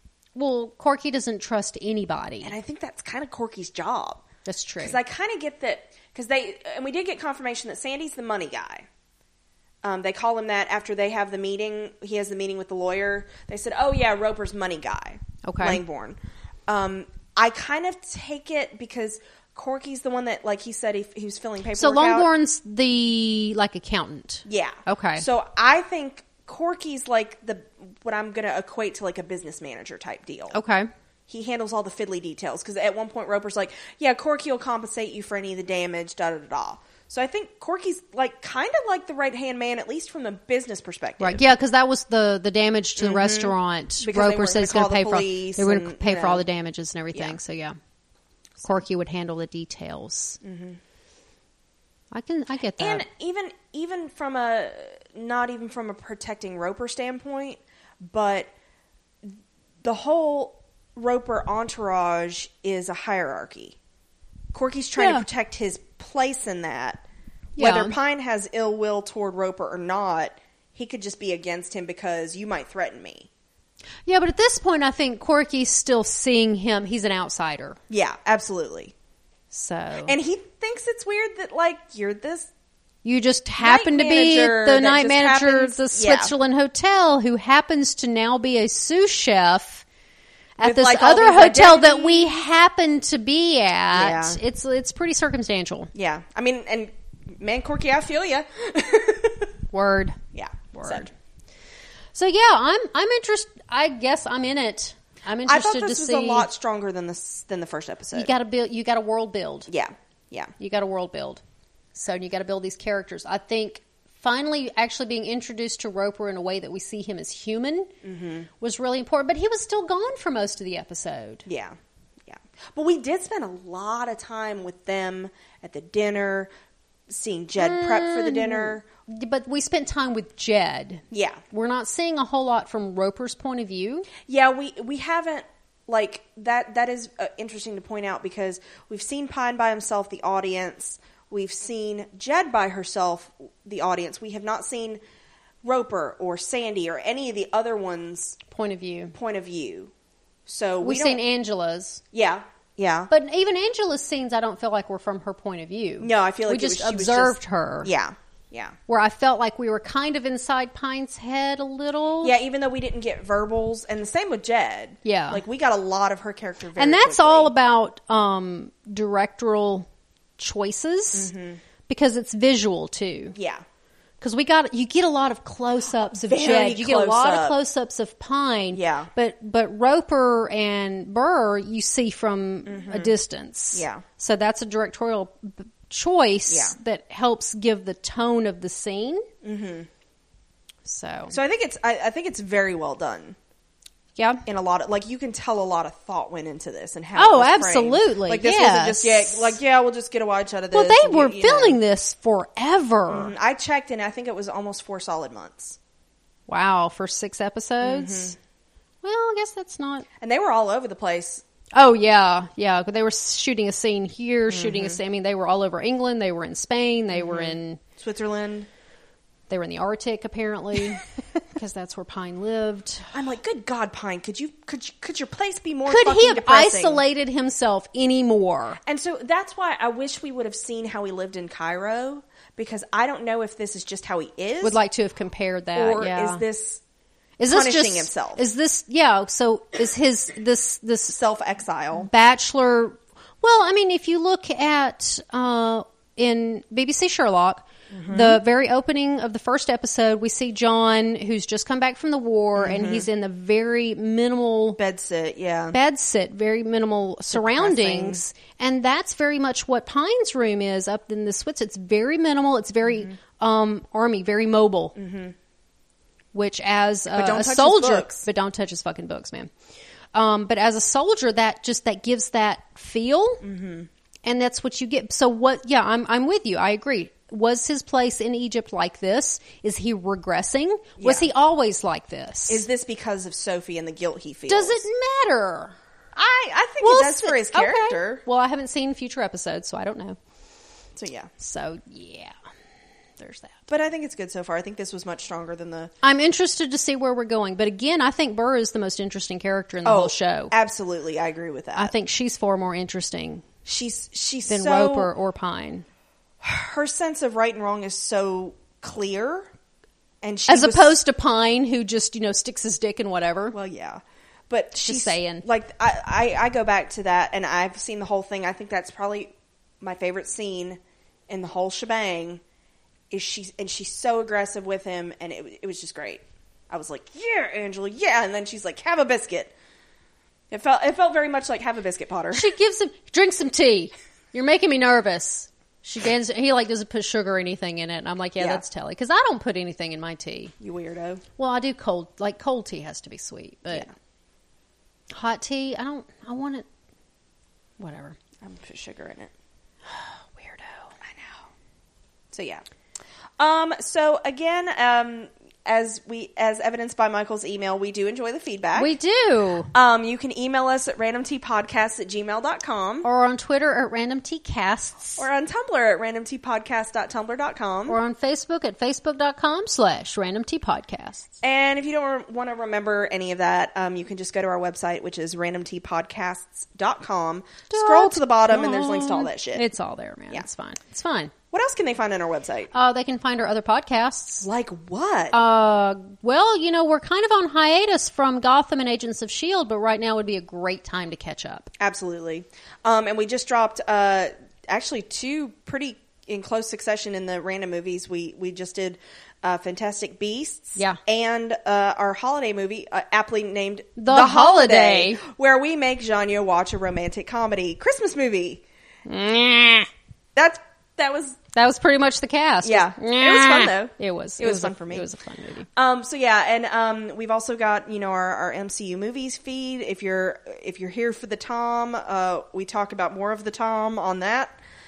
well, Corky doesn't trust anybody. and I think that's kind of Corky's job. That's true. Because I kind of get that because they and we did get confirmation that Sandy's the money guy. Um, they call him that after they have the meeting. He has the meeting with the lawyer. They said, "Oh yeah, Roper's money guy." Okay. Langborn. Um, I kind of take it because Corky's the one that, like he said, he, he was filling paperwork. out. so Longborn's the like accountant. Yeah. Okay. So I think Corky's like the what I'm going to equate to like a business manager type deal. Okay. He handles all the fiddly details because at one point Roper's like, "Yeah, Corky will compensate you for any of the damage." Da da da. da. So I think Corky's like kind of like the right hand man, at least from the business perspective. Right. Yeah, because that was the the damage to the restaurant. Mm-hmm. Because they Roper weren't said he's gonna going call the to pay for police they were going to and, pay you for all know. the damages and everything. Yeah. So yeah, Corky would handle the details. I can I get that. Mm-hmm. And even even from a not even from a protecting Roper standpoint, but the whole Roper entourage is a hierarchy. Corky's trying Yeah. to protect his place in that. Yeah. Whether Pine has ill will toward Roper or not, he could just be against him because you might threaten me. yeah, but at this point, I think Corky's still seeing him. He's an outsider. Yeah, absolutely. So And he thinks it's weird that like you're this You just happen to be manager the that night just manager of happens- the yeah. Switzerland hotel who happens to now be a sous chef at With, this like, all other these hotel that we happen to be at. Yeah. It's it's pretty circumstantial. yeah. I mean, and man, Corky, I feel you. Word. yeah, Word. So- So yeah, I'm I'm interested I guess I'm in it. I'm I thought interested this to was see a lot stronger than this than the first episode. you got to build you got to world build. yeah, yeah, You got to world build. So you got to build these characters. I think finally actually being introduced to Roper in a way that we see him as human Mm-hmm. was really important. But he was still gone for most of the episode. yeah, yeah. But we did spend a lot of time with them at the dinner, seeing Jed prep Mm. for the dinner. But we spent time with Jed. Yeah, We're not seeing a whole lot from Roper's point of view. yeah. We we haven't like that. That is uh, interesting to point out because we've seen Pine by himself, the audience. We've seen Jed by herself, the audience. We have not seen Roper or Sandy or any of the other ones' Point of view. point of view. So we We've seen don't- Angela's, yeah, yeah. but even Angela's scenes, I don't feel like were from her point of view. No, I feel like we it just was- she was observed just- her. Yeah, yeah, where I felt like we were kind of inside Pine's head a little. yeah. Even though we didn't get verbals, and the same with Jed. Yeah. like we got a lot of her character, very and that's quickly. all about um, directorial choices Mm-hmm. because it's visual too. Yeah, Because we got you get a lot of close-ups of Very Jed, you get a lot close-up. of close-ups of Pine. Yeah. but but Roper and Burr you see from a distance. Mm-hmm. Yeah. so that's a directorial b- choice Yeah. that helps give the tone of the scene. Mm-hmm. So, so I think it's I, I think it's very well done yeah, in a lot of like you can tell a lot of thought went into this and how. Oh, it was framed. absolutely, Like this wasn't just yes. yeah, like yeah, we'll just get a wide shot of this. well they and you- were you know. Mm-hmm. filming this forever. I checked, and I think it was almost four solid months, Wow, for six episodes? Mm-hmm. Well, I guess that's not. and they were all over the place. Oh, yeah, yeah. 'cause They were shooting a scene here, shooting a scene. I mean, they were all over England. They were in Spain. They were in. Switzerland. They were in the Arctic, apparently, because that's where Pine lived. I'm like, good God, Pine, could you could you, could your place be more? Could fucking he have depressing? isolated himself anymore? And so that's why I wish we would have seen how he lived in Cairo because I don't know if this is just how he is Would like to have compared that. or yeah. is this Is this punishing just himself. Is this yeah? So is his this this Self exile. bachelor well i mean if you look at uh, in bbc sherlock the very opening of the first episode we see john who's just come back from the war and he's in the very minimal Bed sit, yeah. bed sit very minimal surroundings and that's very much what pine's room is up in the swiss it's very minimal it's very Mm-hmm. um, army very mobile which as a, don't a touch his soldier books. but don't touch his fucking books man um, but as a soldier that just that gives that feel Mm-hmm. and that's what you get so what yeah i'm i'm with you i agree was his place in Egypt like this? Is he regressing? Was Yeah. he always like this? Is this because of Sophie and the guilt he feels? Does it matter? I, I think it does see- for his okay. character. Well, I haven't seen future episodes, so I don't know. So yeah. So yeah, there's that. But I think it's good so far. I think this was much stronger than the I'm interested to see where we're going, but again, I think Burr is the most interesting character in the Oh, whole show. Absolutely, I agree with that. I think she's far more interesting she's she's than so Roper or Pine, her sense of right and wrong is so clear, and she as was- opposed to Pine, who just you know sticks his dick and whatever. Well, yeah, but she's saying. Like I, I, I go back to that, and I've seen the whole thing. I think that's probably my favorite scene in the whole shebang. Is she and she's so aggressive with him, and it, it was just great. I was like, yeah, Angela, yeah, and then she's like, have a biscuit. It felt it felt very much like have a biscuit, Potter. she gives him drink some tea. You're making me nervous. She dances. He like doesn't put sugar or anything in it, and I'm like, yeah, Yeah. that's telly because I don't put anything in my tea. You weirdo. Well, I do cold like cold tea has to be sweet, but hot tea, I don't I want it whatever. I'm gonna put sugar in it. Weirdo. I know. So yeah. Um. So again, um, as we as evidenced by Michael's email, we do enjoy the feedback. We do. um, you can email us at randomtpodcasts at gmail.com Or on Twitter at random tea casts. or on Tumblr at randomtpodcast.tumblr.com. Or on Facebook at facebook.com slash random tea podcasts. and if you don't re- want to remember any of that, um, you can just go to our website, which is randomtpodcasts.com. Scroll to the bottom, and there's links to all that shit. It's all there, man. Yeah. It's fine. It's fine. what else can they find on our website? Uh, they can find our other podcasts. Like what? Uh, well, you know, we're kind of on hiatus from Gotham and Agents of S.H.I.E.L.D., E but right now would be a great time to catch up. Absolutely. Um, and we just dropped uh, actually two pretty in close succession in the random movies. We we just did uh, Fantastic Beasts, Yeah. and uh, our holiday movie, uh, aptly named The Holiday. where we make Janya watch a romantic comedy Christmas movie. That's that was That was pretty much the cast. Yeah. It was fun, though. It was. It was fun a, for me. It was a fun movie. Um, so yeah, and um, we've also got you know our, our MCU movies feed. If you're if you're here for the Tom, uh, we talk about more of the Tom on that.